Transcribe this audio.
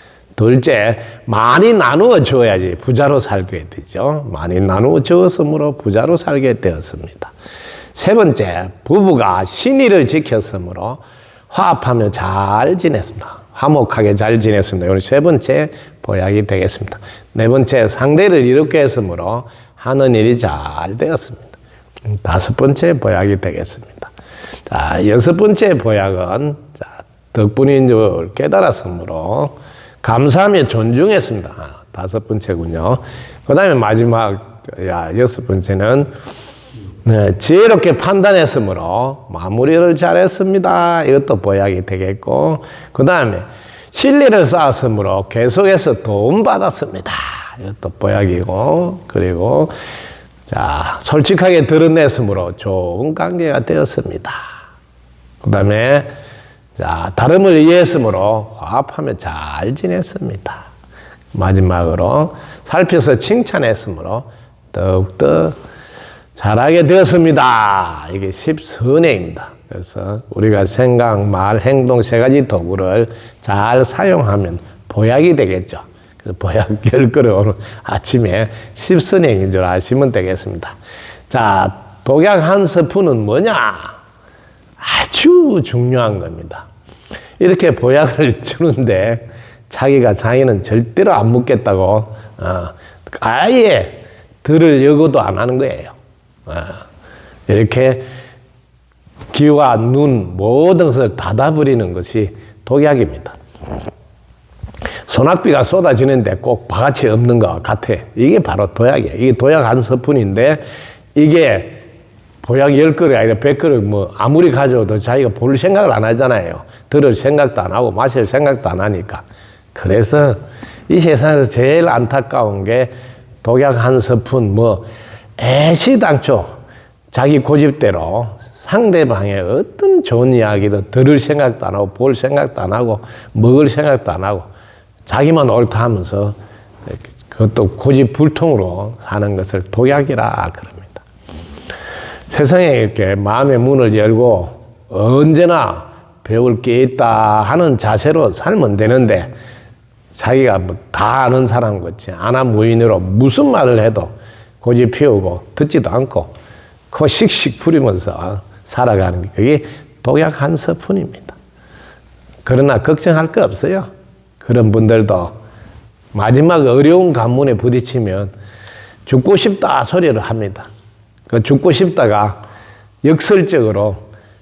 둘째, 많이 나누어 줘야지 부자로 살게 되죠. 많이 나누어 주었으므로 부자로 살게 되었습니다. 세 번째, 부부가 신의를 지켰으므로 화합하며 잘 지냈습니다. 화목하게 잘 지냈습니다. 오늘 세 번째 보약이 되겠습니다. 네 번째, 상대를 이롭게 했으므로 하는 일이 잘 되었습니다. 다섯 번째 보약이 되겠습니다. 자, 여섯 번째 보약은 자, 덕분인 줄 깨달았으므로 감사하며 존중했습니다. 다섯 번째군요. 그 다음에 마지막, 야, 여섯 번째는 네, 지혜롭게 판단했으므로 마무리를 잘했습니다. 이것도 보약이 되겠고, 그 다음에 신뢰를 쌓았으므로 계속해서 도움 받았습니다. 이것도 보약이고, 그리고 자 솔직하게 드러냈으므로 좋은 관계가 되었습니다. 그 다음에 자 다름을 이해했으므로 화합하며 잘 지냈습니다. 마지막으로 살펴서 칭찬했으므로 더욱더 잘하게 되었습니다. 이게 십선행입니다. 그래서 우리가 생각, 말, 행동 세 가지 도구를 잘 사용하면 보약이 되겠죠. 그래서 보약 열 그릇 오늘 아침에 십선행인 줄 아시면 되겠습니다. 자, 독약 한 스푼은 뭐냐? 아주 중요한 겁니다. 이렇게 보약을 주는데 자기가 자기는 절대로 안 묻겠다고 어, 아예 들을 여고도 안 하는 거예요. 어, 이렇게 귀와 눈 모든 것을 닫아버리는 것이 독약입니다. 소낙비가 쏟아지는데 꼭 바가지 없는 것 같아. 이게 바로 도약이에요. 이게 도약 한 스푼인데 이게 보약 열 그릇 아니라 백 그릇 뭐 아무리 가져도 자기가 볼 생각을 안 하잖아요. 들을 생각도 안 하고 마실 생각도 안 하니까. 그래서 이 세상에서 제일 안타까운 게 독약 한 스푼 뭐 애시당초 자기 고집대로 상대방의 어떤 좋은 이야기도 들을 생각도 안 하고 볼 생각도 안 하고 먹을 생각도 안 하고 자기만 옳다 하면서 그것도 고집불통으로 사는 것을 독약이라 그럽니다. 세상에 이렇게 마음의 문을 열고 언제나 배울 게 있다 하는 자세로 살면 되는데 자기가 뭐 다 아는 사람 같이 아나 무인으로 무슨 말을 해도 고집 피우고 듣지도 않고 코 씩씩 부리면서 살아가는 게 그게 독약 한 스푼입니다. 그러나 걱정할 거 없어요. 그런 분들도 마지막 어려운 관문에 부딪히면 죽고 싶다 소리를 합니다. 그 죽고 싶다가 역설적으로